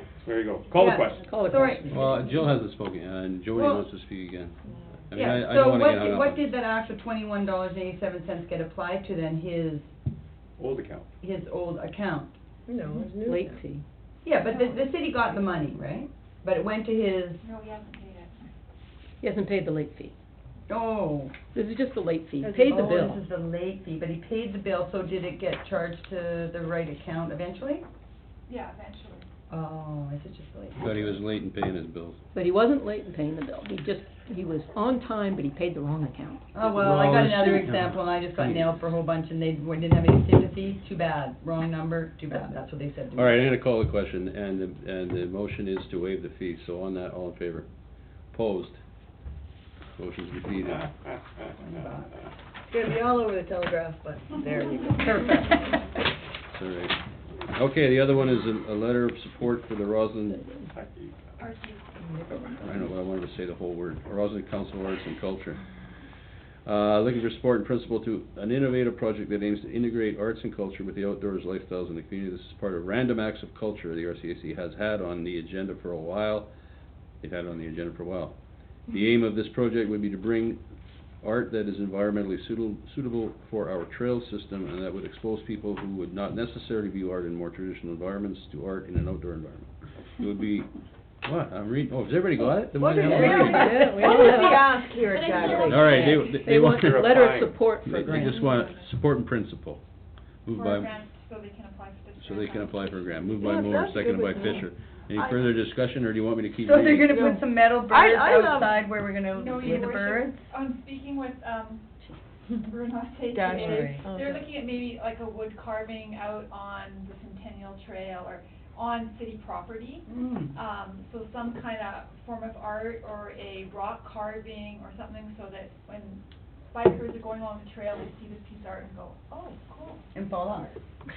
There you go. Call the Yeah. question. Call the Sorry. question. Well, Jill hasn't spoken, yet, and Jody Well- wants to speak again. I mean, Yeah, I, I so don't what wanna get hung did, up what on- did that extra twenty-one dollars and eighty-seven cents get applied to then, his, Old account. his old account? No, it's new. Late now. fee. Yeah, but the, the city got the money, right? But it went to his, No, he hasn't paid it. He hasn't paid the late fee. oh. This is just the late fee. He Okay. paid the Oh, this bill. is the late fee, but he paid the bill, so did it get charged to the right account eventually? Yeah, eventually. Oh, is it just late? But he was late in paying his bills. But he wasn't late in paying the bill. He just, he was on time, but he paid the wrong account. Oh, well, I Well, got it's- another example, and I just got nailed for a whole bunch, and they didn't have any sympathy, too bad, wrong number, too bad, that's what they said to me. All right, I'm gonna call the question, and the, and the motion is to waive the fee, so on that, all in favor? Opposed? Motion's defeated. It's gonna be all over the telegraph, but there you go. It's all right. Okay, the other one is a, a letter of support for the Roslyn, I don't know, but I wanted to say the whole word, Roslyn Council of Arts and Culture. Uh, looking for support and principle to an innovative project that aims to integrate arts and culture with the outdoors lifestyles in the community. This is part of Random Acts of Culture the RCAC has had on the agenda for a while. They've had it on the agenda for a while. The aim of this project would be to bring art that is environmentally suitable, suitable for our trail system and that would expose people who would not necessarily view art in more traditional environments to art in an outdoor environment. It would be, what, I'm reading, oh, has everybody got it? Then why What is the hell am I it? reading it? We all What was the have- ask here But I feel like- exactly? All right, they, they- They want a They're letter of applying. support They for they grants. just want support and principle. Moved For a by, grant, so they can apply for this. so they can grant. apply for a grant. Moved by Yeah, Moore, that's good seconded by with me. Fisher. Any I- further discussion, or do you want me to keep So they're reading? gonna put some metal I- birds I love- outside where we're gonna No, see your the birds? worship, I'm speaking with, um, Renate Dash today. Marie. They're Okay. looking at maybe like a wood carving out on the Centennial Trail or on city property. Mm. Um, so some kind of form of art or a rock carving or something so that when bikers are going along the trail, they see this piece of art and go, oh, cool. And fall off.